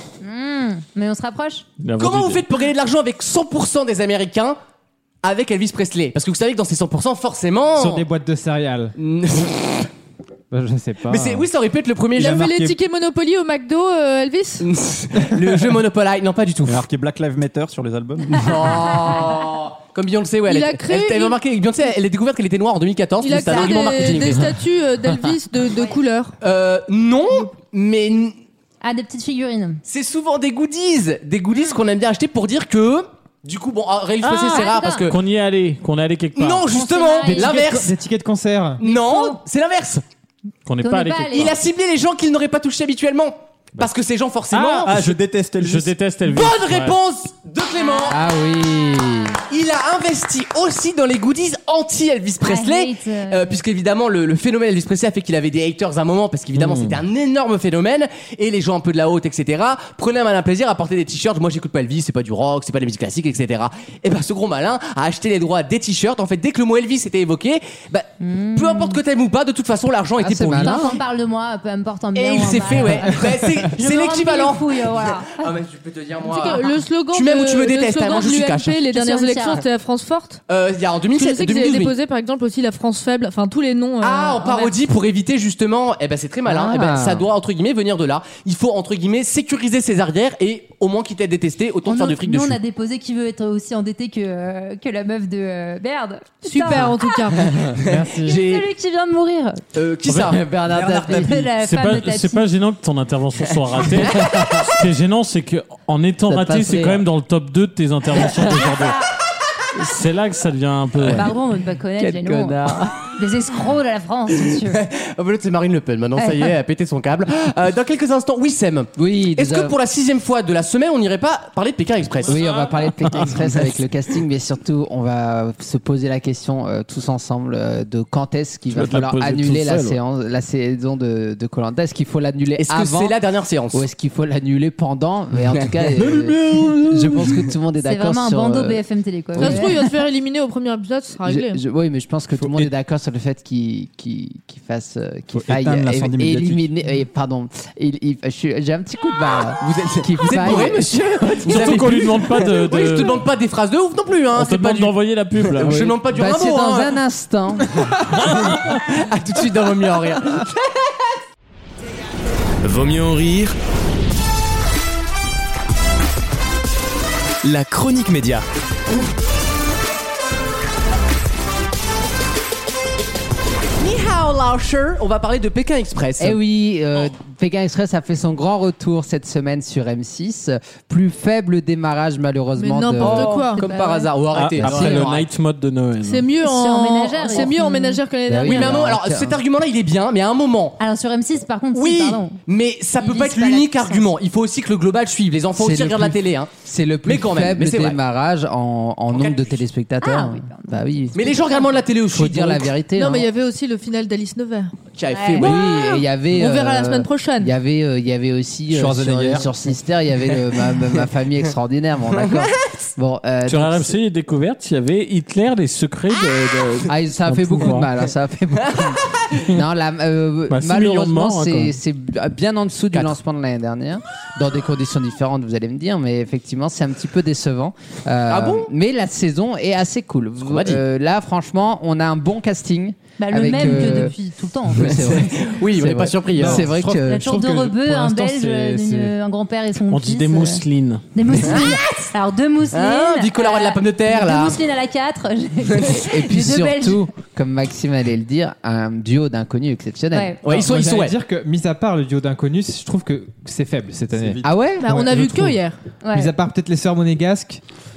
Mmh, Mais on se rapproche. Il a vendu Comment vous des- faites pour gagner de l'argent avec 100% des Américains avec Elvis Presley Parce que vous savez que dans ces 100%, forcément. Sur des boîtes de céréales Bah, Je sais pas. Mais c'est oui, ça aurait pu être le premier Il, jeu. a fait marqué- les tickets Monopoly au McDo, euh, Elvis le jeu Monopoly, non pas du tout. Il y a marqué Black Lives Matter sur les albums. Oh. Comme Beyoncé, ouais, Il elle, a elle- créé- elle- elle a remarqué, Beyoncé, elle a découvert qu'elle était noire en 2014. Il donc a c'est un créé argument des, marketing. des statues euh, d'Elvis de, de couleur. Euh, non, mais n- Ah, des petites figurines. c'est souvent des goodies, des goodies qu'on aime bien acheter pour dire que, du coup, bon, ah, Rélix Fossé, c'est rare parce que. Qu'on y est allé, qu'on est allé quelque part. Non, justement, Des tickets de- l'inverse. Des tickets de concert Non, c'est l'inverse. Qu'on n'est Qu'on pas n'est allé pas quelque allé. Il a ciblé les gens qu'il n'aurait pas touchés habituellement. Parce que ces gens, forcément. Ah, je déteste Elvis. Je déteste Elvis. Bonne Ouais. réponse de Clément. Ah oui. Il a investi aussi dans les goodies anti-Elvis Presley, hate, euh. euh, puisqu'évidemment le, le phénomène Elvis Presley a fait qu'il avait des haters à un moment, parce qu'évidemment Mm. Hmm. c'était un énorme phénomène, et les gens un peu de la haute, etc., prenaient un malin plaisir à porter des t-shirts, moi j'écoute pas Elvis, c'est pas du rock, c'est pas de la musique classique, etc. Et ben ce gros malin a acheté les droits des t-shirts, en fait dès que le mot Elvis était évoqué, bah, peu importe que t'aimes ou pas, de toute façon Ah, l'argent était pour lui. Tant qu'on parle de moi, peu importe en bien Et ou il en s'est mal. fait, ouais. Bah, c'est- Je c'est me rends l'équivalent. les couilles, voilà. Ah, mais tu peux te dire, moi. Tu sais que le slogan Tu m'aimes de- ou tu me détestes, le slogan hein, je de suis l'UMP, cash. les dernières Christian élections, Tiara. c'était la France forte. Euh, Il y a en Je sais 2007, qu'ils avaient 2008. déposé par exemple aussi la France faible, enfin tous les noms. euh, Ah, en parodie pour éviter justement, eh ben c'est très malin. Ah. Eh ben, ça doit entre guillemets venir de là. Il faut entre guillemets sécuriser ses arrières et au moins quitte à détester, autant On faire du a- fric nous, dessus. on a déposé qui veut être aussi endetté que, euh, que la meuf de euh, merde. Putain. Super en tout cas. Il y a J'ai- Celui qui vient de mourir. Euh, qui En fait, ça euh, Bernard Tapie. La C'est Euh, femme de pas, Tati. c'est pas gênant que ton intervention soit ratée. Ce qui est gênant, c'est que en étant Ça ratée, passe c'est rire. quand même dans le top 2 de tes interventions d'aujourd'hui. C'est là que ça devient un peu. Pardon, Bah, on ne pas connaître Quel les noms. connard. Des escrocs de la France, monsieur. Ah, bah, L'autre c'est Marine Le Pen. Maintenant ça y est, elle a pété son câble. Euh, dans quelques instants, Wissem. Oui. Est-ce déjà- que pour la sixième fois de la semaine, on n'irait pas parler de Pékin Express Oui, on va parler de Pékin Ah, Express avec le casting, mais surtout, on va se poser la question euh, tous ensemble euh, de quand est-ce qu'il Tu va vas te la falloir poser annuler tout la, seul. séance, la saison de, de Colanta. Est-ce qu'il faut l'annuler Est-ce que avant c'est la dernière séance Ou est-ce qu'il faut l'annuler pendant Mais en tout cas, oh, euh, je pense que tout le monde est C'est d'accord sur. vraiment un bandeau euh, BFM Télé, quoi. Ça se trouve, il va se faire éliminer au premier épisode, ce sera réglé. je- je- oui, mais je pense que tout le monde est d'accord sur le fait qu'il qu'il- qu'il fasse, euh, qu'il Faut faille éteindre euh, l'incendie é- médiatique. éliminer. euh, pardon, Il- il- je suis- j'ai un petit coup de barre. Vous êtes, qu'il Vous êtes faille- bourré, Bah, monsieur Surtout qu'on lui demande pas de. de- Oui, je te demande pas des phrases de ouf non plus. Hein. on te C'est pas demande du. d'envoyer la pub. Là. Je te demande pas du Bah, c'est Rambo. dans hein. un instant. À tout de suite dans le mieux en rire. Vaut mieux en rire. La chronique média. Ni hao lao shu, on va parler de Pékin Express. Eh oui, euh, Pékin Express a fait son grand retour cette semaine sur M6. euh, Plus faible démarrage malheureusement. Mais n'importe de- quoi. Oh, Comme Bah par ouais. hasard. Oh, arrêtez. Ah, après C'est le vrai. night mode de Noël. C'est mieux C'est en en ménagère, c'est oui. mieux en ménagère que l'année Bah dernière. hein. Oui, mais à un alors, moment, alors tiens. cet argument-là, il est bien, mais à un moment. Alors sur M6, par contre, Oui, si, pardon. mais ça peut Ils pas lisent être pas la l'unique puissance. argument. Il faut aussi que le global suive. Les enfants C'est aussi le regardent la plus- télé. Hein. C'est le plus Mais quand même, faible mais c'est vrai. démarrage en, en nombre de téléspectateurs. Ah oui, pardon. bah oui. Mais les gens regardent moins de la télé aussi. faut dire la donc, vérité. Non, hein. mais il y avait aussi le final d'Alice Nevers. qui a fait- Oui, et il y avait. On verra la euh, semaine prochaine. Il y avait, euh, il y avait aussi euh, Schwarzenegger. sur, sur Sister, il y avait le- ma, ma- ma famille extraordinaire. Bon, d'accord. Bon, euh, Sur donc, RMC, les découvertes, il y avait Hitler, les secrets de. de- Ah, et ça a On fait peut beaucoup de voir. mal. hein, ça a fait beaucoup. de mal. non, la- euh, Bah, six millions de malheureusement, morts, hein, quand c'est même. c'est bien en dessous du lancement de l'année dernière, dans des conditions différentes, vous allez me dire, mais effectivement, c'est un petit peu décevant. Euh, Ah bon Mais la saison est assez cool. qu'on m'a dit. Euh, là, franchement, on a un bon casting. Bah, le Avec, même que euh, depuis tout le temps. en fait. Oui, c'est vrai. Oui, on C'est n'est pas vrai. surpris. hein. C'est vrai je trouve- Il y que a toujours deux que pour rebeux, un l'instant, belge, c'est- d'une- c'est- un grand-père et son On fils. dit des euh, mousselines. Des mousselines. Alors deux mousselines. Hein, Ah du Nicolas Roy de la euh, pomme de terre, deux là. mousselines à la 4. Et puis surtout, comme Maxime allait le dire, un duo d'inconnus exceptionnel. Ouais. Ouais, Bah, ils sont, Moi, ils sont. j'allais Ouais. dire que, mis à part le duo d'inconnus, je trouve que c'est faible cette année. Ah ouais Bah, on a je vu que trouve. hier. Ouais. Mis à part peut-être les sœurs monégasques.